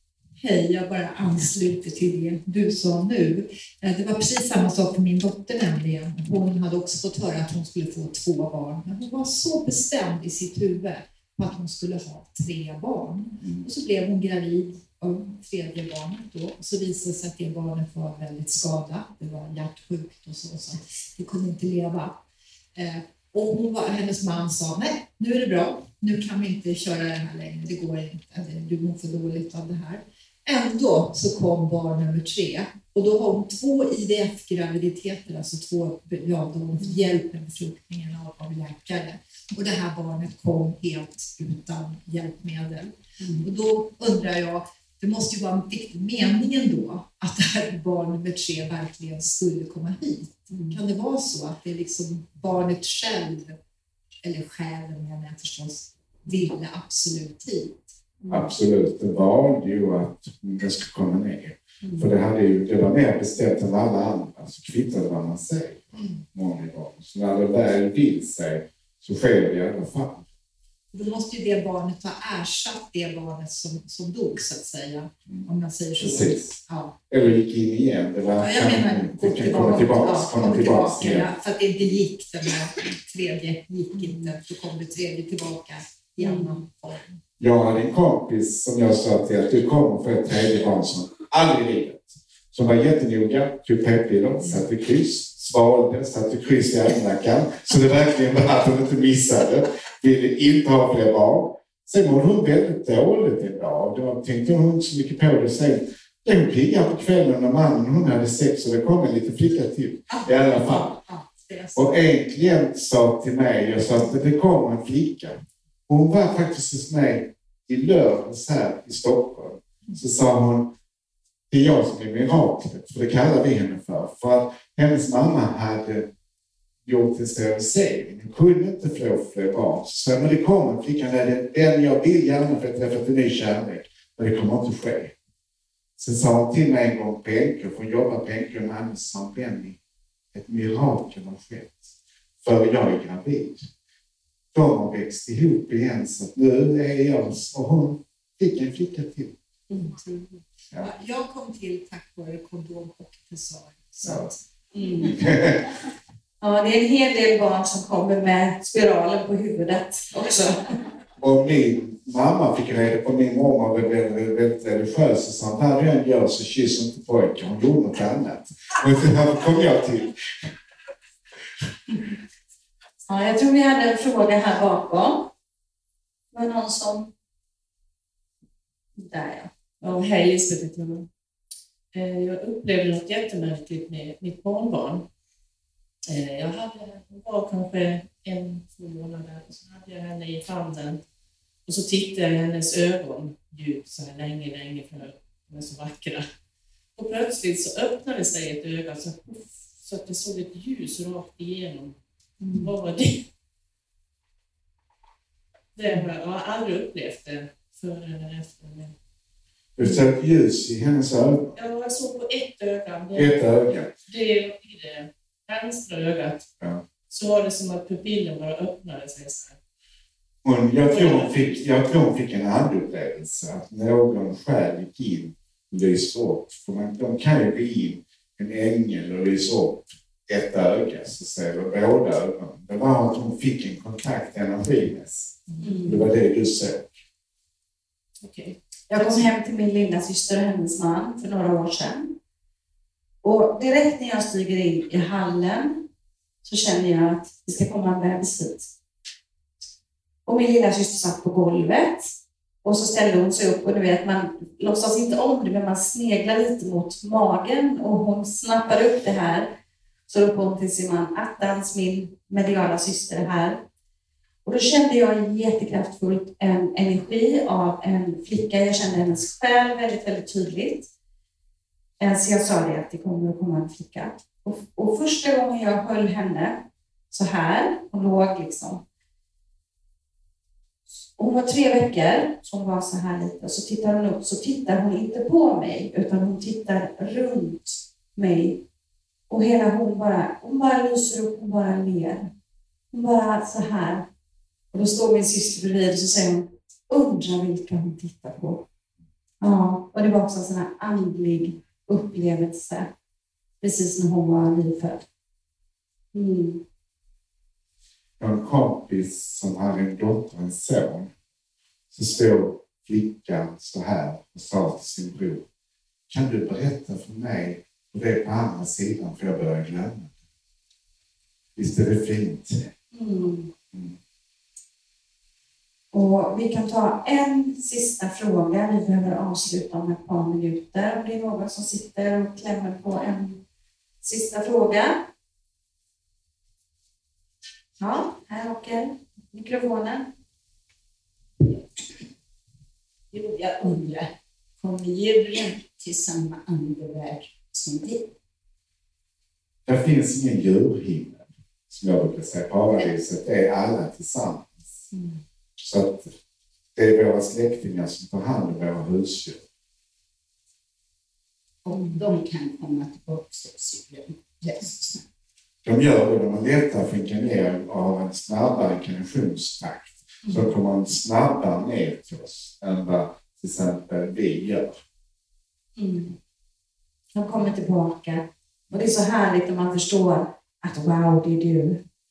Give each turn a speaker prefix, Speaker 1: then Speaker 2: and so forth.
Speaker 1: Hej, jag bara ansluter till det du sa nu. Eh, Det var precis samma sak för min dotter nämligen. Hon hade också fått höra att hon skulle få två barn. Men hon var så bestämd i sitt huvud på att hon skulle ha tre barn. Och så blev hon gravid av tredje barnet då. Och så visade det sig att det barnet var väldigt skadat. Det var hjärtsjukt och så, så det kunde inte leva. Eh, Och hon var, hennes man sa, nej, nu är det bra. Nu kan vi inte köra det här längre. Det går inte. Du mår för dåligt av det här. Ändå så kom barn nummer tre och då har hon två IVF-graviditeter, alltså två, ja, då hon hjälp med befruktningen av, av läkare. Och det här barnet kom helt utan hjälpmedel. Och då undrar jag, det måste ju vara meningen då att det här barn nummer tre verkligen skulle komma hit. Kan det vara så att det är liksom barnet själv, eller själen menar jag förstås, ville absolut hit?
Speaker 2: Absolut, det valde ju att det skulle komma ner.
Speaker 3: Mm.
Speaker 2: För det, hade ju, det var mer bestämt än alla andra, så kvittade vad man säger.
Speaker 3: Mm.
Speaker 2: Så när det väl vill sig så sker det i alla fall.
Speaker 1: Då måste ju det barnet ha ersatt det barnet som, som dog, så att säga. Om man säger så.
Speaker 2: Precis.
Speaker 1: Ja.
Speaker 2: Eller gick in igen. Det var,
Speaker 1: Ja, jag menar,
Speaker 2: det
Speaker 1: gå
Speaker 2: kan komma
Speaker 1: tillbaka.
Speaker 2: tillbaka.
Speaker 1: Ja,
Speaker 2: komma
Speaker 1: komma
Speaker 2: tillbaka
Speaker 1: tillbaka
Speaker 2: igen.
Speaker 1: ja, för att det inte gick, den tredje gick inte. Då kom det tredje tillbaka i annan form.
Speaker 2: Jag hade en kompis som jag sa till att du kommer få ett tredje barn som aldrig i livet. Som var jättenoga, tog p-piller, satte kryss, svalde, satte kryss i almanackan. Så det verkligen var att hon inte missade. Ville inte ha fler barn. Sen mådde hon väldigt dåligt en dag. Då tänkte hon inte så mycket på det. Sen blev hon piggare på kvällen när mannen hon hade sex och det kom en liten flicka till. I alla fall. Och en klient sa till mig, jag sa att det kommer en flicka. Hon var faktiskt hos mig i lördags här i Stockholm. Så sa hon, det är jag som är miraklet, för det kallar vi henne för. För att hennes mamma hade gjort en sterilisering. Hon kunde inte få fler barn. Så sa jag, men det kommer flickan. det är den jag vill gärna få träffa till ny kärlek. Men det kommer inte ske. Sen sa hon till mig en gång på NK, för hon jobbar på NK med man sa Benny, ett mirakel har skett. För jag är gravid. De har växt ihop igen så nu är jag och hon fick en flicka till.
Speaker 1: Ja, jag kom till tack vare kondom och pessar. Så
Speaker 2: Ja.
Speaker 3: Mm. Ja, det är en hel del barn som kommer med spiralen på huvudet också.
Speaker 2: Och min mamma fick reda på min mormor var väldigt, väldigt religiös och sa vad du än gör så kyss inte pojkar. Hon gjorde något annat. Och därför kom jag till.
Speaker 3: Ja, jag tror vi hade en fråga här bakom. Det var någon som... Där ja.
Speaker 4: Ja, hej Lisbeth eh, jag. Upplevde något jättemärkligt med mitt barnbarn. Eh, jag hade, hon var kanske en, två månader och så hade jag henne i famnen Och så tittade jag i hennes ögon djupt så här länge, länge för de är så vackra. Och plötsligt så öppnade sig ett öga så, så att det såg ett ljus rakt igenom. Vad var det? Det har jag, aldrig upplevt det före eller efter. Men
Speaker 2: Du såg ett ljus i hennes ögon.
Speaker 4: Ja, jag såg på ett öga. Det,
Speaker 2: Ett öga.
Speaker 4: det, i det vänstra ögat.
Speaker 2: Ja.
Speaker 4: Så var det som att pupillen bara öppnade sig så här.
Speaker 2: Hon, jag, tror hon fick, jag tror hon fick en andupplevelse, att någon själ gick in och lyste upp. För man, de kan ju gå in, en ängel, och lysa upp ett öga, så säga, eller båda ögonen. Det var att hon fick en kontakt energimässigt. Det var det du såg.
Speaker 4: Okej.
Speaker 3: Jag kom hem till min lilla syster och hennes man för några år sedan. Och direkt när jag stiger in i hallen så känner jag att det ska komma en bebis hit. Och min lilla syster satt på golvet och så ställde hon sig upp och du vet, man låtsas inte om det, men man sneglar lite mot magen och hon snappar upp det här. Så då hon till sin man, attans min mediala syster är här. Och då kände jag jättekraftfullt en energi av en flicka. Jag kände hennes själ väldigt, väldigt tydligt. Eh, så jag sa det att det kommer att komma en flicka. Och, och första gången jag höll henne så här, hon låg liksom. Hon var tre veckor, så hon var så här lite. Och så tittar hon upp, så tittar hon inte på mig, utan hon tittar runt mig. Och hela hon bara, hon bara lyser upp, hon bara ler. Hon bara så här. Och då står min syster bredvid och så säger hon, undrar vilka hon tittar på. Ja, och det var också en sån här andlig upplevelse. Precis när hon var nyfödd. Mm.
Speaker 2: Jag har en kompis som hade en dotter och en son. Så stod flickan så här och sa till sin bror. Kan du berätta för mig det är på andra sidan för jag börjar glömma? Visst är det fint?
Speaker 3: Mm.
Speaker 2: Mm.
Speaker 3: Och vi kan ta en sista fråga. Vi behöver avsluta om ett par minuter. Om det är någon som sitter och klämmer på en sista fråga. Ja, här åker mikrofonen.
Speaker 5: Jo, jag undrar, kommer djuren till samma andevärld som vi?
Speaker 2: Det finns ingen djurhimmel, som jag brukar säga. Paradiset är alla tillsammans. Så att det är våra släktingar som tar hand om våra husdjur.
Speaker 5: Och de kan komma tillbaka till djuren rätt så snabbt.
Speaker 2: De gör det när man letar för ner av en snabbare inkarnationstakt. Så kommer man snabbare ner till oss än vad till exempel vi gör.
Speaker 3: Mm. De kommer tillbaka. Och det är så härligt när man förstår att wow, det är du.